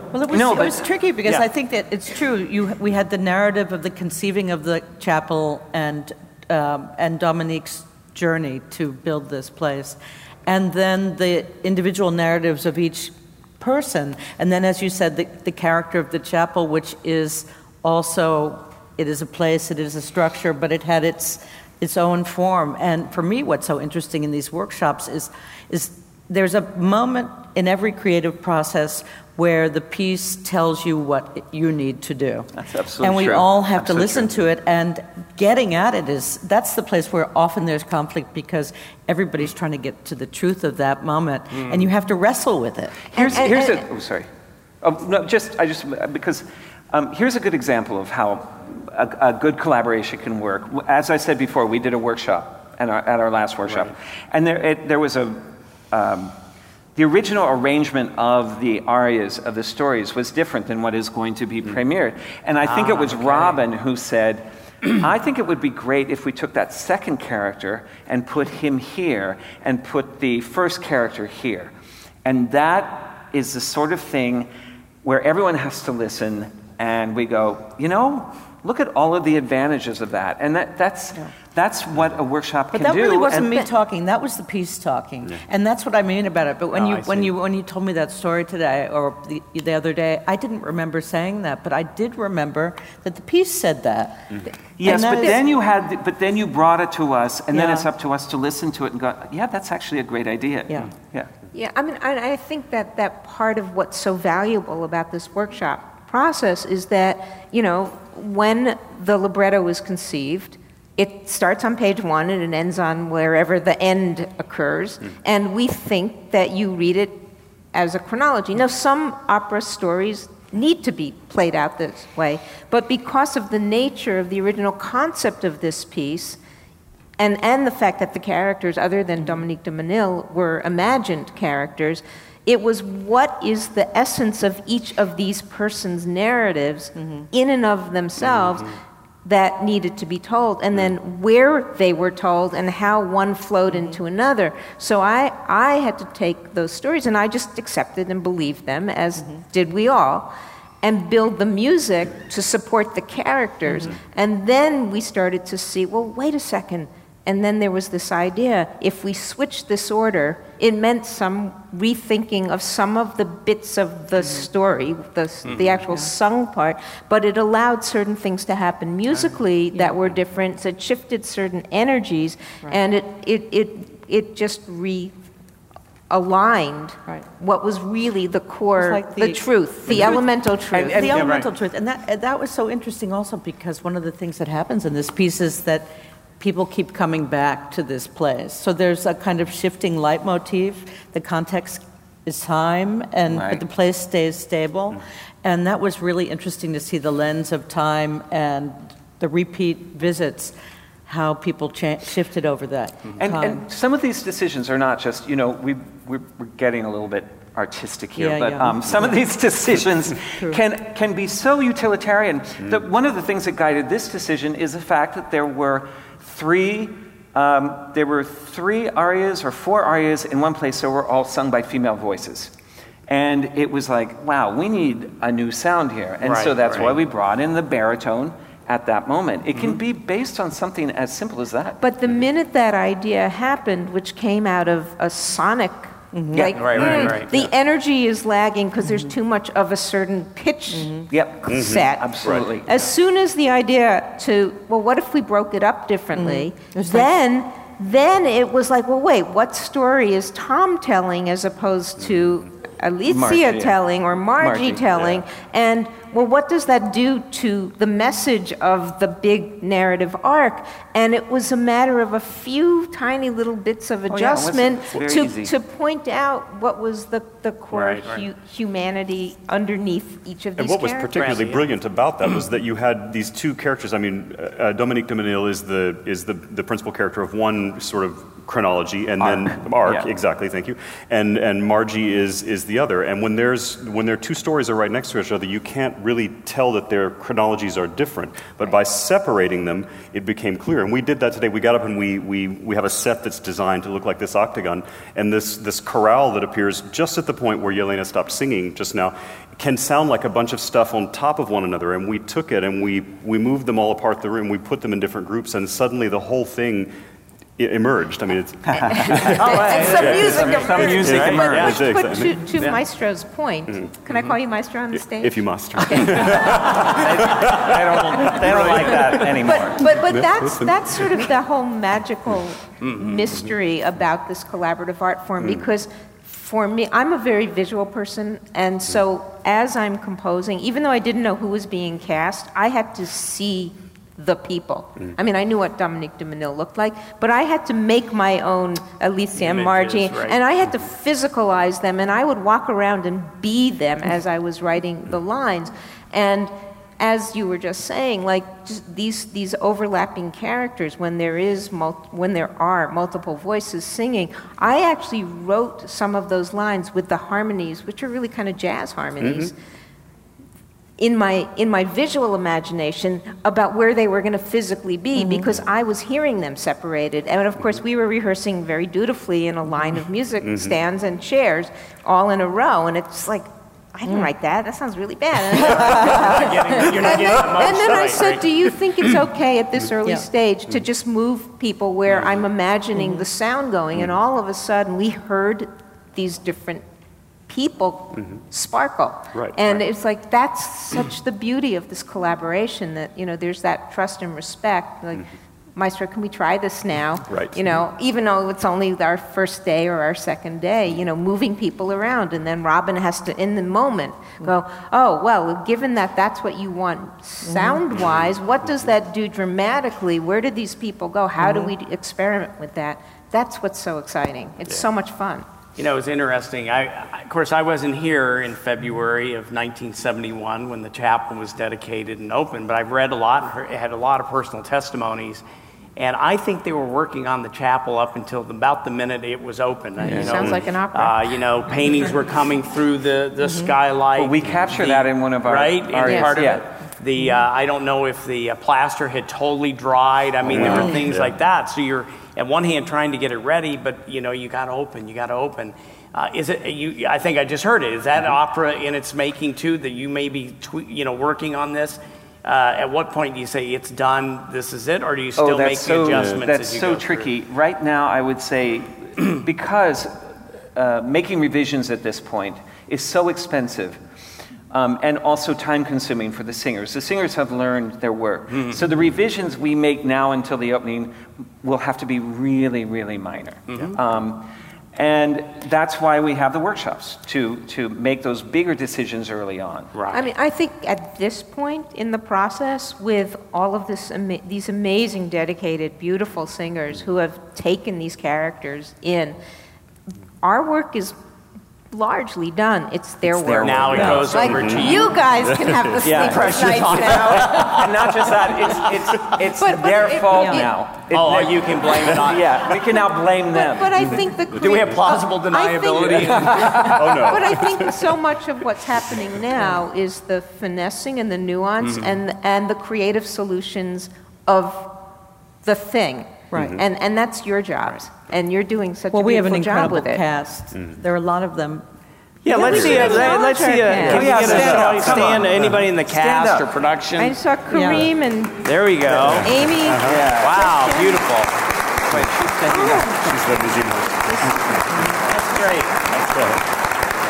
Well, it was, No, it was tricky because Yeah. I think that it's true. You, we had the narrative of the conceiving of the chapel and, um, and Dominique's journey to build this place, and then the individual narratives of each person. And then, as you said, the, the character of the chapel, which is also, it is a place, it is a structure, but it had its, its own form. And for me, what's so interesting in these workshops is, is there's a moment in every creative process where the piece tells you what you need to do. That's absolutely And we true. all have Absolutely to listen true. to it, and getting at it is that's the place where often there's conflict because everybody's trying to get to the truth of that moment, Mm. and you have to wrestle with it. Here's, And- here's and- a, oh, sorry. Oh, no, just, I just, because um, here's a good example of how a, a good collaboration can work. As I said before, we did a workshop at our, at our last workshop, and there, it, there was a, um, the original arrangement of the arias of the stories was different than what is going to be premiered. And I think it was Robin who said, I think it would be great if we took that second character and put him here and put the first character here. And that is the sort of thing where everyone has to listen and we go, you know, look at all of the advantages of that. And that, that's, that's what a workshop But can that really wasn't and- me talking. That was the piece talking, and that's what I mean about it. But when Oh, you I when see. you when you told me that story today or the, the other day, I didn't remember saying that, but I did remember that the piece said that. Mm-hmm. Yes, that but is- then you had, the- but then you brought it to us, and then it's up to us to listen to it and go, yeah, that's actually a great idea. Yeah. Mm-hmm. Yeah. Yeah, I mean, I, I think that that part of what's so valuable about this workshop process is that, you know, when the libretto was conceived, it starts on page one and it ends on wherever the end occurs, hmm. and we think that you read it as a chronology. Now, some opera stories need to be played out this way, but because of the nature of the original concept of this piece, and, and the fact that the characters, other than hmm. Dominique de Menil, were imagined characters, it was what is the essence of each of these persons' narratives mm-hmm. in and of themselves mm-hmm. that needed to be told, and then mm-hmm. where they were told and how one flowed into another. So I, I had to take those stories and I just accepted and believed them, as did we all and build the music to support the characters. And then we started to see, well, wait a second. And then there was this idea if we switch this order, it meant some rethinking of some of the bits of the mm-hmm. story, the, mm-hmm. the actual sung part, but it allowed certain things to happen musically that were different. So it shifted certain energies, and it, it, it, it just re aligned Right. what was really the core, like the, the- truth, the elemental truth. and- the yeah, elemental truth, and that and that was so interesting also because one of the things that happens in this piece is that people keep coming back to this place. So there's a kind of shifting leitmotif. The context is time, and Right. but the place stays stable, mm-hmm. and that was really interesting to see the lens of time and the repeat visits, how people cha- shifted over that mm-hmm. And, time. and some of these decisions are not just, you know, we, we're, we're getting a little bit artistic here, Yeah, but yeah. Um, some of these decisions can, can be so utilitarian that mm-hmm. one of the things that guided this decision is the fact that there were three, um, there were three arias or four arias in one place that were all sung by female voices. And it was like, wow, we need a new sound here. And so Right, that's why we brought in the baritone at that moment. It can be based on something as simple as that. But the minute that idea happened, which came out of a sonic, Mm-hmm. like Right, right, mm, right, the yeah. energy is lagging because there's too much of a certain pitch mm-hmm. Yep. Mm-hmm. set. Absolutely. As soon as the idea to, well, what if we broke it up differently? Then, then it was like, well, wait, what story is Tom telling as opposed to Alicia Margie, yeah. telling or Margie, Margie, telling? And well, what does that do to the message of the big narrative arc? And it was a matter of a few tiny little bits of Oh, yeah, it adjustment to, to point out what was the, the core Right, right. hu- humanity underneath each of these And what was characters. particularly Transient. brilliant about that was that you had these two characters. I mean, uh, Dominique de Menil is the is the, the principal character of one sort of chronology, and then arc yeah. exactly. Thank you. And and Margie is is the other. And when there's when their two stories are right next to each other, you can't really tell that their chronologies are different. But by separating them, it became clear. And we did that today. We got up and we we we have a set that's designed to look like this octagon, and this this chorale that appears just at the point where Yelena stopped singing just now can sound like a bunch of stuff on top of one another. And we took it and we, we moved them all apart the room, we put them in different groups, and suddenly the whole thing emerged. I mean, it's. oh, and some music emerged. Some music But- emerged. But, Yeah. but to, to Maestro's point, mm-hmm. can I call you Maestro on the stage? If you must. They don't, they don't like that anymore. But, but, but that's, that's sort of the whole magical mm-hmm. mystery about this collaborative art form mm. because for me, I'm a very visual person, and mm. so as I'm composing, even though I didn't know who was being cast, I had to see the people. Mm. I mean, I knew what Dominique de Menil looked like, but I had to make my own Alicia and Margie, right. and I had to physicalize them, and I would walk around and be them as I was writing the mm. lines. And as you were just saying, like just these these overlapping characters, when there is mul- when there are multiple voices singing, I actually wrote some of those lines with the harmonies, which are really kind of jazz harmonies. Mm-hmm. In my in my visual imagination about where they were going to physically be because I was hearing them separated. And of course we were rehearsing very dutifully in a line of music stands and chairs all in a row. And it's like I didn't write that. That sounds really bad. And then, and then I said. Do you think it's okay at this early Yeah. stage to just move people where I'm imagining the sound going? And all of a sudden, we heard these different people mm-hmm. sparkle. Right, And right. it's like, that's such the beauty of this collaboration that, you know, there's that trust and respect. Like, mm-hmm. Maestro, can we try this now? Right. You know, even though it's only our first day or our second day, you know, moving people around. And then Robin has to, in the moment, mm-hmm. go, oh, well, given that that's what you want sound wise, what does that do dramatically? Where did these people go? How do we experiment with that? That's what's so exciting. It's so much fun. You know, it's interesting. I, I- of course, I wasn't here in February of 1971 when the chapel was dedicated and opened, but I've read a lot and had a lot of personal testimonies. And I think they were working on the chapel up until about the minute it was open. You know, Sounds like an opera. Uh, you know, paintings were coming through the, the skylight. Well, we capture The- that in one of our- right our- in part yeah. of it. The uh, I don't know if the uh, plaster had totally dried. I mean, there were things Yeah. like that. So you're at one hand trying to get it ready, but you know you got to open. You got to open. Uh, is it you? I think I just heard it. Is that opera in its making too? That you may be, tw- you know, working on this. Uh, at what point do you say it's done? This is it, or do you still oh, make so, adjustments that's as you so go through? tricky. Right now, I would say because uh, making revisions at this point is so expensive. Um, and also time consuming for the singers. The singers have learned their work. Mm-hmm. So the revisions we make now until the opening will have to be really, really minor. Mm-hmm. Um, and that's why we have the workshops to, to make those bigger decisions early on. Right. I mean, I think at this point in the process, with all of this, ama- these amazing, dedicated, beautiful singers who have taken these characters in, our work is largely done. It's their their work. now it Yeah. goes Like over to you. you guys can have the Yeah, sleepless nights now. and not just that, it's, it's, it's But- but their it- fault it- now. It- Oh, they- you can blame it on. Yeah, we can now blame them. But, but I think the Do we have crea- plausible I think- deniability? oh, no. But I think so much of what's happening now is the finessing and the nuance Mm-hmm. and, and the creative solutions of the thing. Right. Mm-hmm. And, and that's your jobs. And you're doing such Well, a beautiful job with it. Well, we have an incredible with it. cast. Mm-hmm. There are a lot of them. Yeah, Yeah, let's we see. should A, acknowledge let's see. A, can cast. we get a stand somebody up, come stand? Anybody in the cast or production? I saw Kareem and There we go. Amy. Uh-huh. Yeah. Wow, beautiful. Wait, she's standing. She's the museum host. That's great.